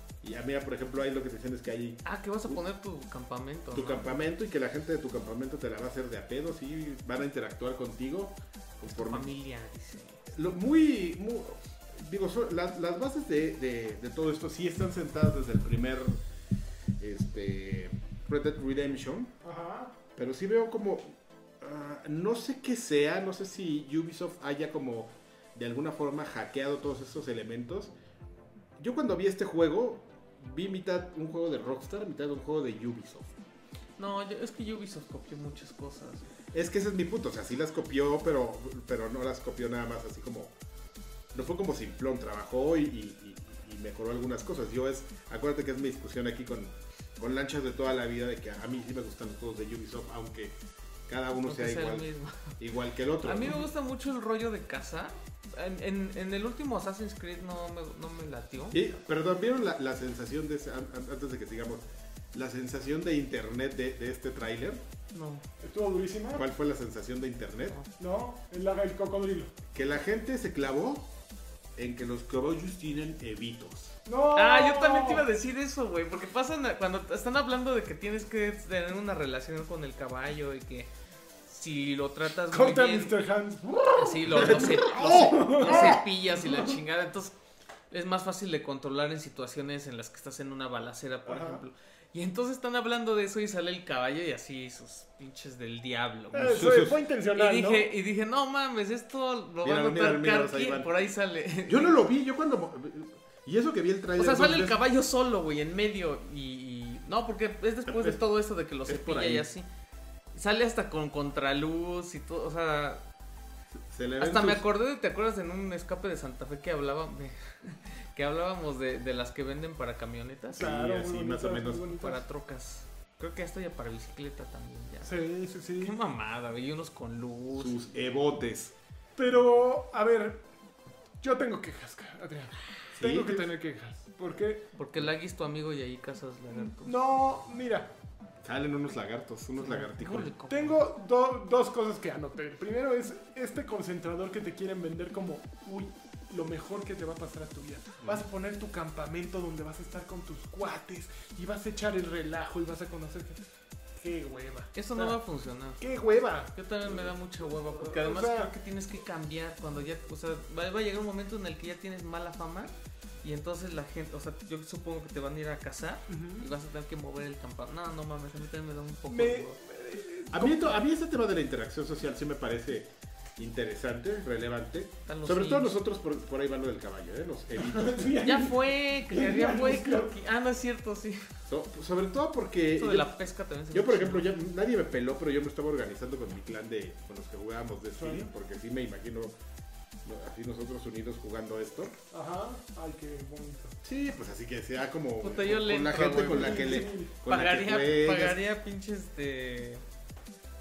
Y a mí, por ejemplo, ahí lo que te dicen es que hay Ah, que vas a poner tu campamento. tu ¿no? campamento y que la gente de tu campamento te la va a hacer de a pedo, sí, van a interactuar contigo conforme... Familia, dice. Lo, muy, muy- Digo, so- las, las bases de, de- de todo esto sí están sentadas desde el primer este, Red Dead Redemption, Ajá. pero sí veo como... ah, no sé qué sea, no sé si Ubisoft haya como de alguna forma hackeado todos estos elementos. Yo cuando vi este juego, vi mitad un juego de Rockstar, mitad un juego de Ubisoft. No, yo- es que Ubisoft copió muchas cosas. Es que ese es mi punto, o sea, sí las copió, pero, pero no las copió nada más así como... No fue como simplón, trabajó y, y- y- y mejoró algunas cosas. Yo es, acuérdate que es mi discusión aquí con, con lanchas de toda la vida, de que a mí sí me gustan los juegos de Ubisoft, aunque cada uno aunque sea sea el igual, mismo. igual que el otro. A mí ¿no? me gusta mucho el rollo de cazar. En, en- en el último Assassin's Creed no me, no me latió. Y, pero también la, la sensación de, ese- an- an- antes de que sigamos, la sensación de internet de, de este tráiler. No. Estuvo durísima. ¿Cuál fue la sensación de internet? No, el, el cocodrilo. Que la gente se clavó en que los cobayos tienen evitos. No. Ah, yo también te iba a decir eso, güey. Porque pasan a- cuando están hablando de que tienes que tener una relación con el caballo y que si lo tratas muy Corta bien, Mr. Hans. así lo, lo ce- lo ce- lo cepillas y la chingada. Entonces es más fácil de controlar en situaciones en las que estás en una balacera, por Ajá. ejemplo. Y entonces están hablando de eso y sale el caballo y así sus pinches del diablo. güey. Eso, fue intencional, Y Eh, ¿no? dije, eh, y dije, no mames, esto lo va a Míralo, míralo, notar míralo, Karki", ahí van. Por ahí sale. Yo no lo vi, yo cuando... Y eso que vi el O tráiler... sea, dos sale el veces- caballo solo, güey, en medio. Y, y- No, porque es después de Es- todo eso de que lo es por cepilla y ahí. así. Sale hasta con contraluz y todo. O sea, se le ven hasta me sus- acordé de, ¿te acuerdas en un escape de Santa Fe que hablaba, que hablábamos de, de las que venden para camionetas? Sí, así, muy más o menos. muy Para bonitas. trocas. Creo que hasta ya para bicicleta también, ya. Sí, sí, Qué sí. mamada, güey. Y unos con luz. sus evotes. Pero, a ver, yo tengo quejas, Adrián. Sí, Tengo que sí. tener quejas. ¿Por qué? Porque Laggy es tu amigo y ahí casas lagartos. No, mira, Salen unos lagartos, unos lagartijos. Híjole, co- tengo do- dos cosas que anoté. El primero es este concentrador que te quieren vender como, uy, lo mejor que te va a pasar a tu vida. Vas a poner tu campamento donde vas a estar con tus cuates y vas a echar el relajo y vas a conocer gente. ¡Qué hueva! Eso O no Ah. sea, va a funcionar. ¡Qué hueva! Yo también me da mucha hueva porque O además sea- creo que tienes que cambiar cuando ya, o sea, va, va a llegar un momento en el que ya tienes mala fama y entonces la gente, o sea, yo supongo que te van a ir a cazar y vas a tener que mover el campamento. No, no mames, a mí también me da un poco Me- de hueva. A mí, to- a mí este tema de la interacción social sí me parece interesante, relevante. Están los Sobre todo Sims. nosotros por, por ahí van lo del caballo, ¿eh? los evitos. Ya fue, que ya, ya Ya fue, nos- creo que- Ah, no es cierto, sí. So- pues, sobre todo porque Eh, Esto yo, de la pesca también se yo, me por hace ejemplo, mal. ya nadie me peló, pero yo me estaba organizando con mi clan de con los que jugábamos de cine, Sí. porque sí me imagino no, así nosotros unidos jugando esto. Ajá, ay, qué bonito. Sí, pues así que sea como Puta, con, yo le con la entro, gente güey. con la que le con pagaría, la que juegas. pagaría pinche este